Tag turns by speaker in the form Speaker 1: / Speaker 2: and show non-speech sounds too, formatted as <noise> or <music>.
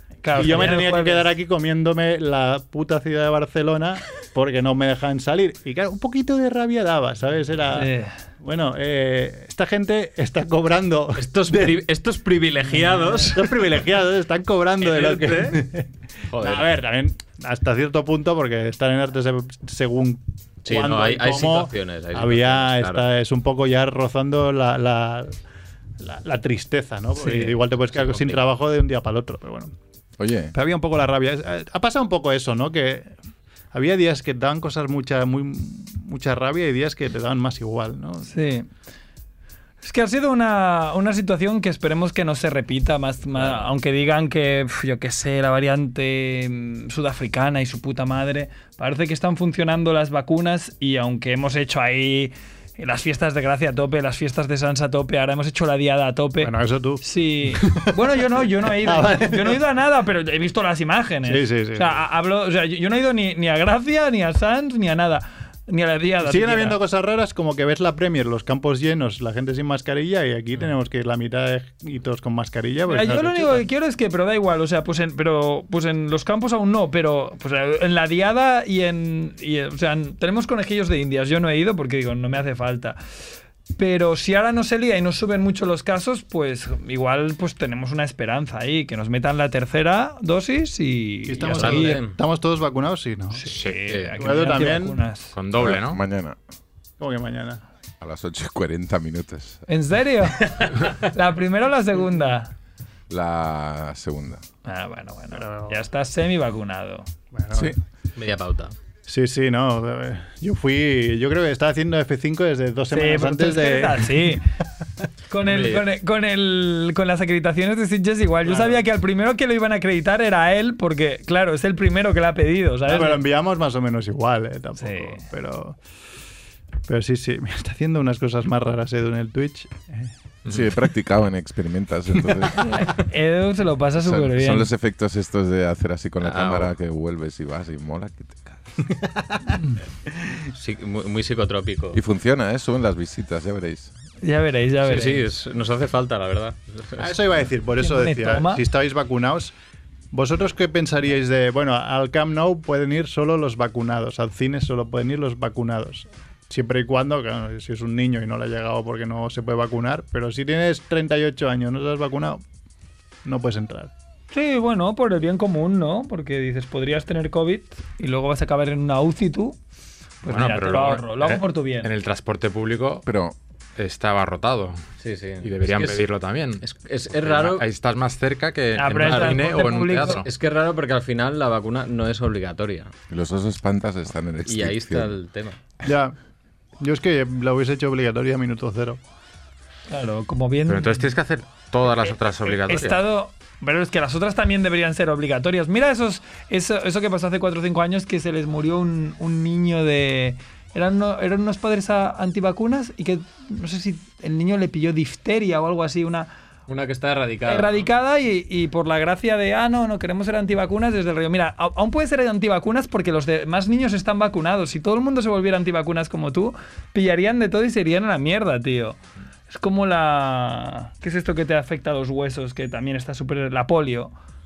Speaker 1: Claro,
Speaker 2: y yo me
Speaker 1: salían
Speaker 2: tenía que
Speaker 1: jueves.
Speaker 2: quedar aquí comiéndome la puta ciudad de Barcelona porque no me dejaban salir. Y claro, un poquito de rabia daba, ¿sabes? Era.
Speaker 1: Sí.
Speaker 2: Bueno, eh, esta gente está cobrando.
Speaker 3: Estos, pri-
Speaker 2: <laughs>
Speaker 3: estos privilegiados.
Speaker 2: Los privilegiados están cobrando de
Speaker 3: En
Speaker 2: lo <laughs>
Speaker 3: el
Speaker 2: que.
Speaker 3: tren. Joder.
Speaker 2: A ver, también hasta cierto punto, porque están en arte se- según.
Speaker 3: Sí,
Speaker 2: cuándo
Speaker 3: no, hay-
Speaker 2: y
Speaker 3: hay
Speaker 2: cómo.
Speaker 3: situaciones, hay
Speaker 2: había,
Speaker 3: situaciones, claro.
Speaker 2: esta- es un poco ya rozando la, la, la- la tristeza, ¿no? Porque
Speaker 3: Sí,
Speaker 2: igual te puedes
Speaker 3: se
Speaker 2: quedar sin
Speaker 3: complica.
Speaker 2: trabajo de un día para el otro, pero bueno.
Speaker 4: Oye,
Speaker 2: Pero había un poco la rabia. Es- eh, Ha pasado un poco eso, ¿no? Que había días que te daban cosas mucha, muy, mucha rabia y días que te daban más igual, ¿no?
Speaker 1: Sí. Es que ha sido una, una situación que esperemos que no se repita, más, más- aunque digan que, pf, yo qué sé, la variante mm, sudafricana y su puta madre. Parece que están funcionando las vacunas y aunque hemos hecho ahí las fiestas de gracia a tope, las fiestas de Sansa a tope, ahora hemos hecho la diada a tope.
Speaker 2: Bueno, eso tú.
Speaker 1: Sí. Bueno, yo no, yo
Speaker 2: <laughs>
Speaker 1: no he ido.
Speaker 2: Ah, vale.
Speaker 1: Yo no he ido a nada, pero he visto las imágenes.
Speaker 2: Sí, sí, sí.
Speaker 1: O sea, ha- hablo, o sea, yo yo no he ido ni, ni a Gracia, ni a Sanz, ni a nada. Ni a la diada.
Speaker 2: Siguen
Speaker 1: siquiera.
Speaker 2: habiendo cosas raras como que ves la Premier, los campos llenos, la gente sin mascarilla y
Speaker 1: Mm.
Speaker 2: aquí tenemos que ir la mitad de y todos con mascarilla. pues
Speaker 1: Mira,
Speaker 2: no
Speaker 1: yo
Speaker 2: se
Speaker 1: lo único que
Speaker 2: chutan.
Speaker 1: quiero es que, pero da igual, o sea, pues en, pero, pues en los campos aún no, pero pues en la diada y en, y, o sea, en- tenemos conejillos de indias, yo no he ido porque digo, no me hace falta. Pero si ahora no se lía y no suben mucho los casos, pues igual pues tenemos una esperanza ahí, que nos metan la tercera dosis y,
Speaker 2: Y estamos,
Speaker 1: y así-
Speaker 2: ahí, ¿Estamos todos vacunados? Sí, ¿no?
Speaker 5: Sí, eh,
Speaker 1: hay que
Speaker 2: Eduardo
Speaker 1: meter
Speaker 2: también.
Speaker 1: antivacunas.
Speaker 5: con doble, ¿no?
Speaker 4: mañana
Speaker 2: Como que mañana.
Speaker 4: a las 8.40 minutos.
Speaker 2: <laughs>
Speaker 1: ¿En serio? ¿La primera o la segunda?
Speaker 4: La segunda.
Speaker 1: Ah, bueno, bueno. Ya estás semi vacunado.
Speaker 2: Bueno,
Speaker 4: Sí.
Speaker 3: Media pauta.
Speaker 2: sí, sí, no. Yo fui, yo creo que estaba haciendo F5 desde dos semanas
Speaker 1: pero
Speaker 2: antes
Speaker 1: tú
Speaker 2: de...
Speaker 1: eres pues tal, sí.
Speaker 2: <laughs>
Speaker 1: Con, el,
Speaker 3: Hombre.
Speaker 1: con, el- con el- con las acreditaciones de Sitges igual. Yo
Speaker 2: Claro.
Speaker 1: sabía que al primero que lo iban a acreditar era él, porque, claro, es el primero que la ha pedido,
Speaker 5: Ah,
Speaker 1: ¿sabes?
Speaker 2: No, pero enviamos más o menos igual, ¿eh? Tampoco.
Speaker 1: Sí.
Speaker 2: Pero, pero sí, sí. <laughs> Mira, está haciendo unas cosas más raras eh, Edu en el Twitch. eh.
Speaker 4: Sí, he practicado en experimentas, entonces.
Speaker 1: <laughs> Edu se lo pasa
Speaker 4: son,
Speaker 1: súper bien.
Speaker 4: son los efectos estos de hacer así con la
Speaker 3: Ah,
Speaker 4: cámara
Speaker 3: bueno.
Speaker 4: que vuelves y vas y mola que te cagas.
Speaker 3: Sí, muy, muy psicotrópico.
Speaker 4: Y funciona, ¿eh? Suben las visitas, ya veréis.
Speaker 1: Ya veréis, ya
Speaker 3: Sí,
Speaker 1: veréis.
Speaker 3: sí, es- nos hace falta, la verdad.
Speaker 2: A Ah, eso iba a decir, por eso
Speaker 1: Siempre
Speaker 2: decía,
Speaker 1: toma.
Speaker 2: si estáis vacunados, ¿vosotros qué pensaríais de, bueno, al Camp Nou pueden ir solo los vacunados, al cine solo pueden ir los vacunados? Siempre y cuando, claro, si es un niño y no le ha llegado porque no se puede vacunar, pero si tienes 38 años, no te has vacunado, no puedes entrar.
Speaker 1: Sí, bueno, por el bien común, ¿no? Porque dices, podrías tener COVID y luego vas a acabar en una UCI tú. Pues
Speaker 5: Bueno, ¿eh?
Speaker 1: mira, te lo
Speaker 5: luego-
Speaker 1: ahorro, lo hago por tu bien.
Speaker 5: En el transporte público
Speaker 4: Pero
Speaker 5: estaba rotado.
Speaker 3: Sí, sí.
Speaker 5: Y deberían
Speaker 3: Es que es-
Speaker 5: pedirlo también.
Speaker 3: Es, es- es raro.
Speaker 5: Ahí estás más cerca que
Speaker 1: Ah,
Speaker 5: en
Speaker 1: pero el
Speaker 5: un cine
Speaker 1: transporte
Speaker 5: o en un
Speaker 1: público-
Speaker 5: teatro.
Speaker 3: Es que es raro porque al final la vacuna no es obligatoria.
Speaker 4: los osos pantas están en
Speaker 3: Y
Speaker 4: extinción.
Speaker 3: ahí está el tema.
Speaker 2: Ya, yo es que lo hubiese hecho obligatoria a minuto cero.
Speaker 1: Claro, como bien.
Speaker 5: Pero entonces tienes que hacer todas las otras obligatorias.
Speaker 1: Estado. Pero es que las otras también deberían ser obligatorias. Mira esos, eso, eso que pasó hace 4 o 5 años que se les murió un, un niño de. Eran, uno- eran unos padres a- antivacunas y que no sé si el niño le pilló difteria o algo así, una
Speaker 3: Una que está erradicada. ¿no?
Speaker 1: erradicada y, y por la gracia de, ah, no, no queremos ser antivacunas desde el río. Mira, a- aún puede ser antivacunas porque los demás niños están vacunados. Si todo el mundo se volviera antivacunas como tú, pillarían de todo y se irían a la mierda, tío. Es como la... ¿Qué es esto que te afecta a los huesos? Que también está súper... La polio.